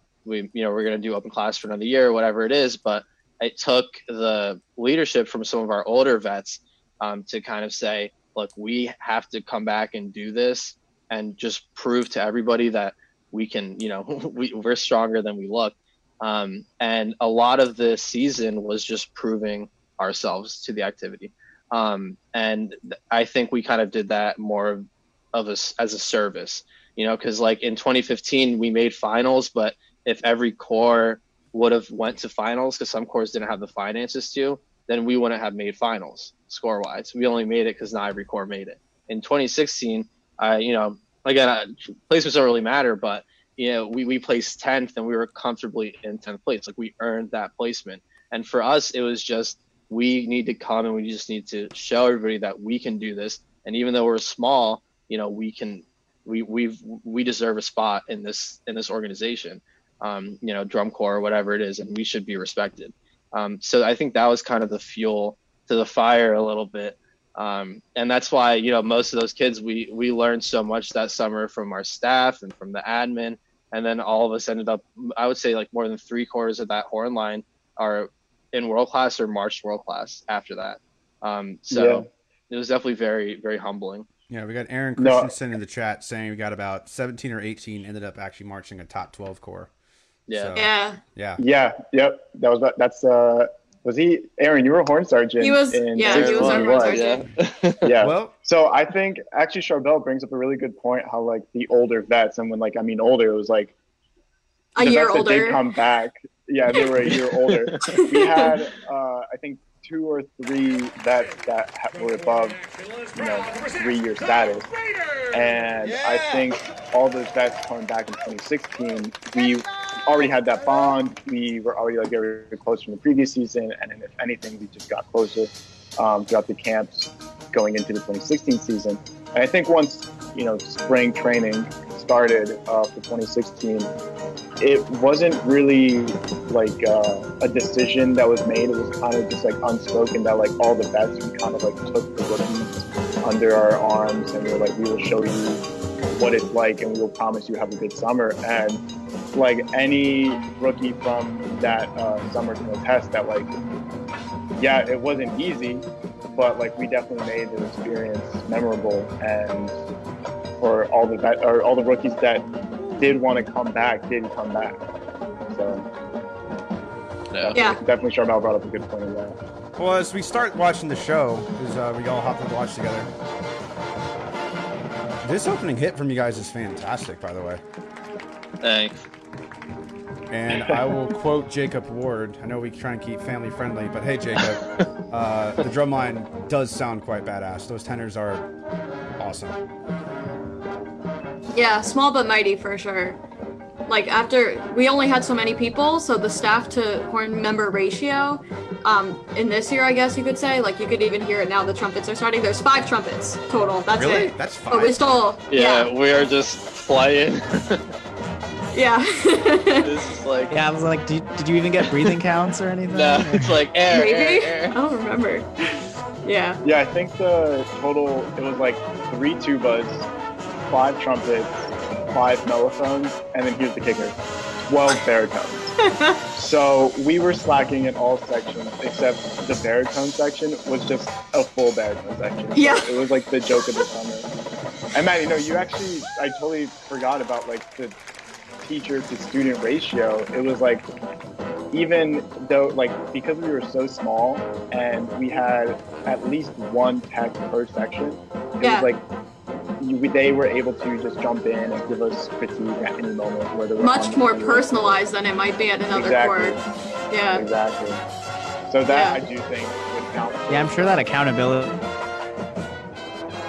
we you know we're going to do open class for another year whatever it is but it took the leadership from some of our older vets um, to kind of say look we have to come back and do this and just prove to everybody that we can, you know, we, we're stronger than we look. Um, and a lot of the season was just proving ourselves to the activity. Um, and I think we kind of did that more of a, as a service, you know, because like in 2015 we made finals, but if every corps would have went to finals because some corps didn't have the finances to, then we wouldn't have made finals score wise. We only made it because not every corps made it. In 2016, I you know again placements don't really matter, but you know we we placed 10th and we were comfortably in 10th place. Like we earned that placement. And for us, it was just we need to come and we just need to show everybody that we can do this. And even though we're small, you know we can we we've we deserve a spot in this in this organization um, you know, drum corps or whatever it is, and we should be respected. Um, so I think that was kind of the fuel to the fire a little bit. Um, and that's why, you know, most of those kids, we, we learned so much that summer from our staff and from the admin. And then all of us ended up, I would say like more than three quarters of that horn line are in world class or marched world class after that. Um, so yeah. it was definitely very, very humbling. Yeah, we got Aaron Christensen no. in the chat saying we got about 17 or 18 ended up actually marching a top 12 corps. Yeah. So, yeah. Yeah. Yeah. Yep. That was that's uh was he Aaron? You were a horn sergeant. He was. yeah, he was our horn sergeant. Yeah. yeah. Well, so I think actually Sharbel brings up a really good point. How like the older vets, and when like I mean older, it was like a year older. That did come back. Yeah, they were a year older. We had uh, I think two or three vets that were above you know three year status, and I think all those vets coming back in 2016, we already had that bond. We were already like very, close from the previous season, and if anything, we just got closer um, throughout the camps going into the 2016 season. And I think once you know spring training started uh, for 2016, it wasn't really like uh, a decision that was made. It was kind of just like unspoken that like all the vets we kind of like took the rookies under our arms and we were like, we will show you what it's like and we will promise you have a good summer. And like any rookie from that uh, summer can attest that like yeah it wasn't easy but like we definitely made the experience memorable and for all the vet, or all the rookies that did want to come back did come back so yeah, yeah. definitely Sharbel brought up a good point of that well as we start watching the show because uh, we all have to watch together this opening hit from you guys is fantastic by the way Thanks. And I will quote Jacob Ward. I know we try and keep family friendly, but hey, Jacob, uh, the drum line does sound quite badass. Those tenors are awesome. Yeah, small but mighty for sure. Like after we only had so many people, so the staff to horn member ratio um, in this year, I guess you could say, like you could even hear it now. The trumpets are starting. There's five trumpets total. That's really? it. That's five. But we still, yeah, yeah. we are just playing. Yeah. it's like yeah, I was like, did, did you even get breathing counts or anything? No, it's like air, Maybe? air, air. I don't remember. Yeah. Yeah, I think the total it was like three tubas, five trumpets, five mellophones, and then here's the kicker: twelve baritones. so we were slacking in all sections except the baritone section was just a full baritone section. Yeah. it was like the joke of the summer. And you know, you actually I totally forgot about like the teacher to student ratio, it was like even though like because we were so small and we had at least one tech per section, it yeah. was like they were able to just jump in and give us critique at any moment. Where they were much more personalized than it might be at another exactly. court. Yeah, exactly. So that yeah. I do think would count. Yeah, I'm sure that accountability.